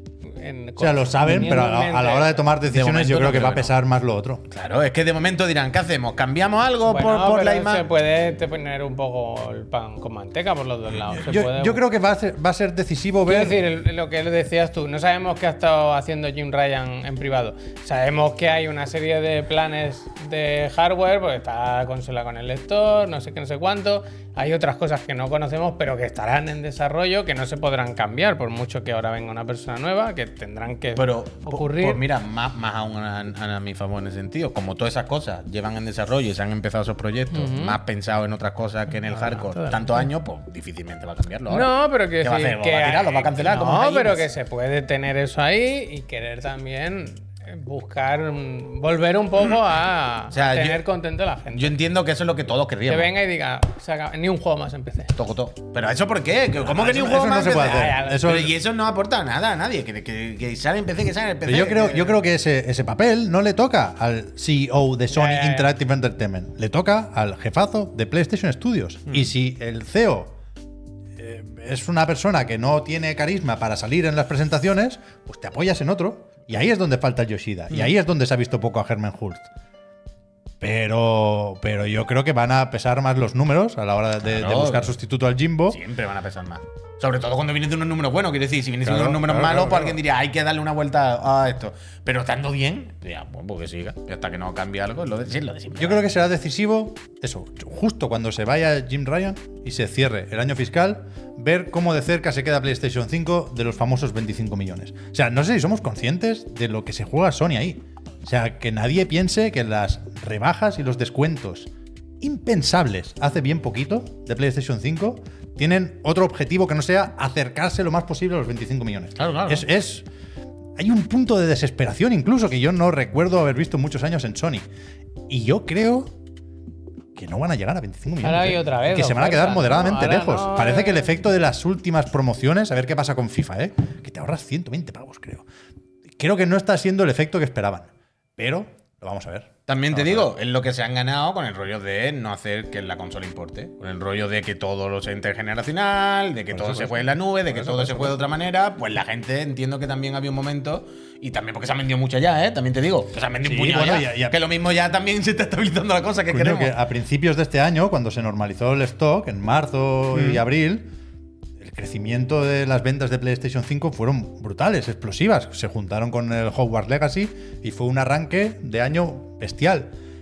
en- O sea, lo saben, pero a la, a la hora de tomar decisiones momento yo creo no que creo va a que no. pesar más lo otro. Claro, es que de momento dirán, ¿qué hacemos? ¿Cambiamos algo por, Bueno, por la pero Se imagen? puede te poner un poco el pan con manteca por los dos lados. se Yo, puede- yo creo que va a ser, va a ser decisivo Quiero ver. decir, el- lo que decías tú, no sabemos qué ha estado haciendo Jim Ryan en privado. Sabemos que hay una serie de planes de hardware, porque está la consola con el lector, no sé qué, no sé cuánto. Hay otras cosas que no conocemos, pero que estarán en desarrollo, que no se podrán cambiar, por mucho que ahora venga una persona nueva, que tendrán que Pero, po- ocurrir. pues mira, más, más aún a, a- a mi favor en ese sentido. Como todas esas cosas llevan en desarrollo y se han empezado esos proyectos, más pensado en otras cosas que en el hardcore, tantos años, pues difícilmente va a cambiarlo. ahora. Ah, No, pero que, ¿eh? ¿Qué va a sí, hacer? ¿Lo que va a tirar? ¿Lo va a cancelar? No, como un pero gallinas? que se puede tener eso ahí y querer también eh, buscar, mm, volver un poco a, O sea, a yo- tener contento a la gente. Yo entiendo que eso es lo que todos que querríamos. venga y diga, se acaba- ni un juego más empecé. Toco, toco. Pero eso por qué? ¿Que- ¿Cómo que ni Ah, eso- un juego eso no más se puede empecé? hacer. Ay, ay, Eso- pero y eso no aporta nada a nadie. Que, que, que sale en PC, que sale en PC. Pero yo creo, yo creo que ese, ese papel no le toca al CEO de Sony Ya, ya, ya. Interactive Entertainment, le toca al jefazo de PlayStation Studios. Hmm. Y si el CEO eh, es una persona que no tiene carisma para salir en las presentaciones, pues te apoyas en otro. Y ahí es donde falta Yoshida. Hmm. Y ahí es donde se ha visto poco a Herman Hurst. Pero, pero yo creo que van a pesar más los números a la hora de, de Claro. buscar sustituto al Jimbo. Siempre van a pesar más. Sobre todo cuando vienes de unos números buenos. Quiero decir, si vienes de Claro, unos números claro, malos, claro, pues alguien diría, hay que darle una vuelta a esto. Pero estando bien, ya, pues, pues que siga. Y Hasta que no cambie algo, es lo de, sí, es lo de siempre. Yo creo que será decisivo, eso, justo cuando se vaya Jim Ryan y se cierre el año fiscal, ver cómo de cerca se queda PlayStation 5 de los famosos 25 millones. O sea, no sé si somos conscientes de lo que se juega Sony ahí. O sea, que nadie piense que las rebajas y los descuentos impensables hace bien poquito de PlayStation 5 tienen otro objetivo que no sea acercarse lo más posible a los 25 millones. Claro, claro. Es- es hay un punto de desesperación incluso que yo no recuerdo haber visto en muchos años en Sony. Y yo creo que no van a llegar a 25 millones. Ahora hay ¿eh? otra vez, Que se don van a quedar Fuerza. moderadamente No, ahora lejos. no, Parece eh. que el efecto de las últimas promociones, a ver qué pasa con FIFA, ¿eh? que te ahorras 120 pavos, creo. Creo que no está siendo el efecto que esperaban. Pero lo vamos a ver. También te digo, es lo que se han ganado con el rollo de no hacer que la consola importe. Con el rollo de que todo lo sea intergeneracional, de que todo se fue en la nube, de que todo se fue de otra manera. Pues la gente entiendo que también había un momento. Y también porque se han vendido mucha ya, ¿eh? También te digo. que se han vendido Sí, un puñado bueno, ya, ya- ya. Que lo mismo ya también se está estabilizando la cosa que Coño, queremos. que a principios de este año, cuando se normalizó el stock, en marzo Mm. y abril, el crecimiento de las ventas de PlayStation 5 fueron brutales, explosivas. Se juntaron con el Hogwarts Legacy y fue un arranque de año bestial.